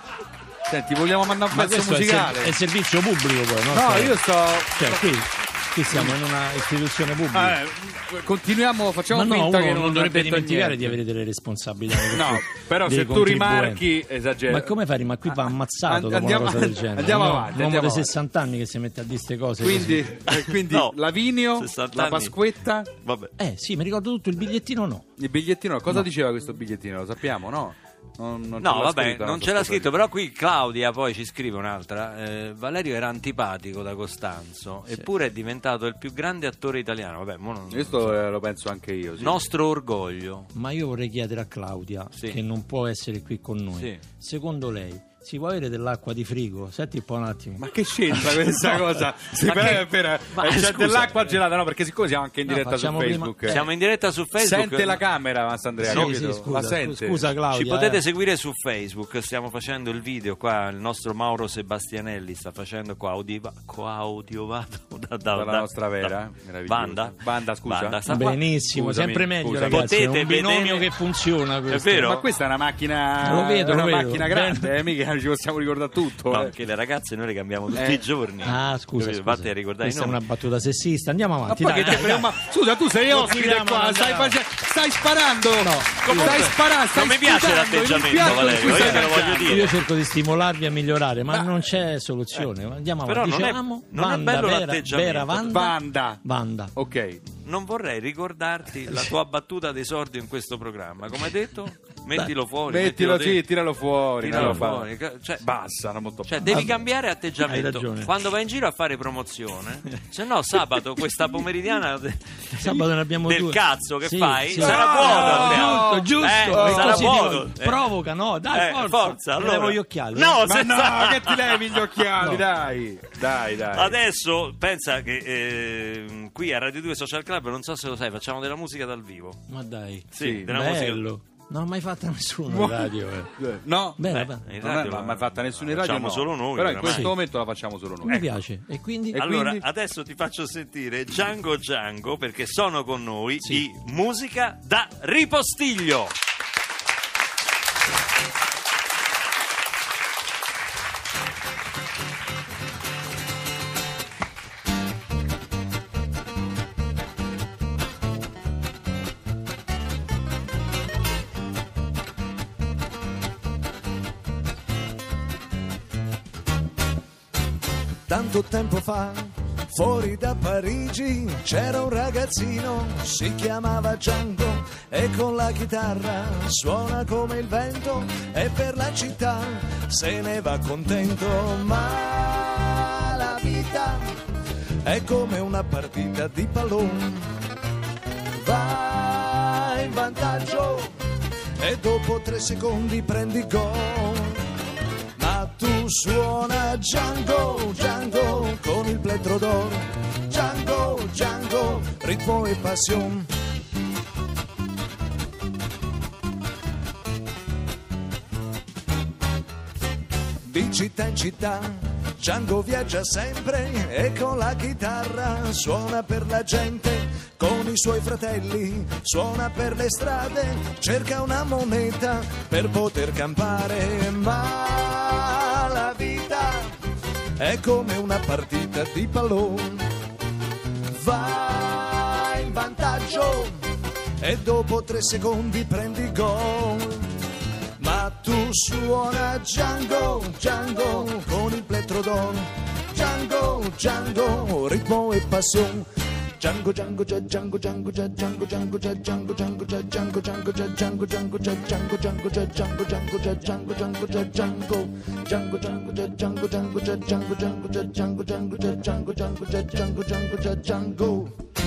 Senti, vogliamo mandare un Ma pezzo questo è, ser- musicale? è servizio pubblico poi, no? No, Cioè- io sto cioè, qui, qui siamo in una istituzione pubblica. Ah, eh, continuiamo, facciamo Ma no, finta uno che non, non, dovrebbe ha detto dimenticare di niente. avere delle responsabilità. nei No, confronti però dei se tu contribuenti. rimarchi, esageri. Ma come fare? Ma qui va ammazzato dopo andiamo- una cosa del genere. andiamo no? avanti, Un uomo andiamo di avanti. 60 anni che si mette a dire queste cose. Quindi, così. eh, quindi No. Lavinio, 60 la anni. Pasquetta, Vabbè. Eh sì, mi ricordo tutto, il bigliettino no. il bigliettino. Cosa diceva questo bigliettino? Lo sappiamo, no? Non- non No, ce l'ha vabbè, scritto, non so ce l'ha cosa scritto, però qui Claudia poi ci scrive un'altra. eh, Valerio era antipatico da Costanzo, eppure è diventato il più grande attore italiano. Vabbè, mo non- dire. Questo eh, lo penso anche io. sì. nostro orgoglio. Ma io vorrei chiedere a Claudia, Sì. che non può essere qui con noi, Sì. secondo lei si può avere dell'acqua di frigo? Senti un po' un attimo. Ma che c'entra questa cosa? Sì, Ma però che- è vera. ma Eh, c'è scusa. dell'acqua gelata, no? Perché siccome siamo anche in No, diretta su facciamo prima- Facebook, eh, Siamo in diretta su Facebook. sente la camera, Massandrea. Sì, capito? sì, scusa, la sente. scusa Claudia. Ci potete eh. seguire su Facebook, stiamo facendo il video qua, il nostro Mauro Sebastianelli sta facendo coaudiva, coaudiovato da, da- Dalla da- nostra vera, meravigliosa. Banda. Banda, scusa. sta qua. Benissimo, Scusami, sempre meglio scusami. ragazzi, è Potete un binomio vedere- che funziona questo. vero. Ma questa è una macchina, Lo vedo, è una lo vedo. macchina grande, eh, mica ci possiamo ricordare tutto. No, eh. perché le ragazze noi le cambiamo tutti Eh. i giorni. Ah, scusa, Capito? scusa. Vattene a ricordare i Questa è nomi. una battuta sessista. Andiamo Ma avanti, poi dai, che te dai, frega, dai. ma- scusa, tu sei ospite chiudiamo, qua, non stai, andiamo. face- stai sparando. stai sparando, stai non mi piace sputando l'atteggiamento, il piatto in cui Valerio, stai io te lo voglio mangiando. dire. Io cerco di stimolarvi a migliorare, ma, non c'è soluzione. Andiamo Eh, Però avanti. non è- Dicevamo, non è Wanda, bello Vera, l'atteggiamento. Vera, Wanda, Banda. Wanda. Ok. Non vorrei ricordarti la tua battuta d'esordio in questo programma. Come hai detto, mettilo fuori. Mettilo dentro. sì, tiralo fuori. Tiralo no, ba- fuori, ca- cioè- basta, non molto Cioè, basta. devi cambiare atteggiamento. Hai ragione. Quando vai in giro a fare promozione, se no sabato questa pomeridiana Eh. de- Sabato ne abbiamo del due. cazzo che Sì, fai sì. Ah, sarà No, buono. no, Andrea. giusto, giusto. Eh, è sarà così buono. dico, Eh. Provoca, no, dai, Eh, forza. forza, Mi allora. levo gli occhiali. No, Ma se- no, che ti levi gli occhiali, No. dai. Dai, dai. Adesso pensa che eh, qui a Radio 2 Social Club, non so se lo sai, facciamo della musica dal vivo. Ma dai, Sì, Sì, della musica. bello. Non ho mai fatta nessuno in radio. eh. No. Bella, Beh, bella. in Non radio l'ha mai fatta nessuno in radio, Facciamo no. solo noi. Però in oramai. questo momento la facciamo solo Mi noi. Ecco. piace. E quindi... E- Allora, quindi? adesso ti faccio sentire Django Django perché sono con noi i Musica da Ripostiglio. Tanto tempo fa, fuori da Parigi, c'era un ragazzino, si chiamava Django e con la chitarra suona come il vento e per la città se ne va contento, ma la vita è come una partita di pallone. Va in vantaggio e dopo tre secondi prendi gol. Ma tu suona Django, Django con il plettro d'oro. Django, Django, ritmo e passion. di città in città. Django viaggia sempre e con la chitarra suona per la gente, con i suoi fratelli suona per le strade, cerca una moneta per poter campare, ma la vita è come una partita di pallone va in vantaggio e dopo tre secondi prendi gol. Ma tu suona Django, Django con il plettro d'oro. Django, Django, ritmo e passion. Django, Django, già, Django, Django, già, Django, Django, già, Django, Django, già, Django, Django, già, Django, Django, già, Django, Django, già, Django, Django, già, Django, Django, già, Django, Django, Django, già, Django, Django, già, Django, Django, già, Django, Django, già, Django, Django, già, Django, Django, già, Django.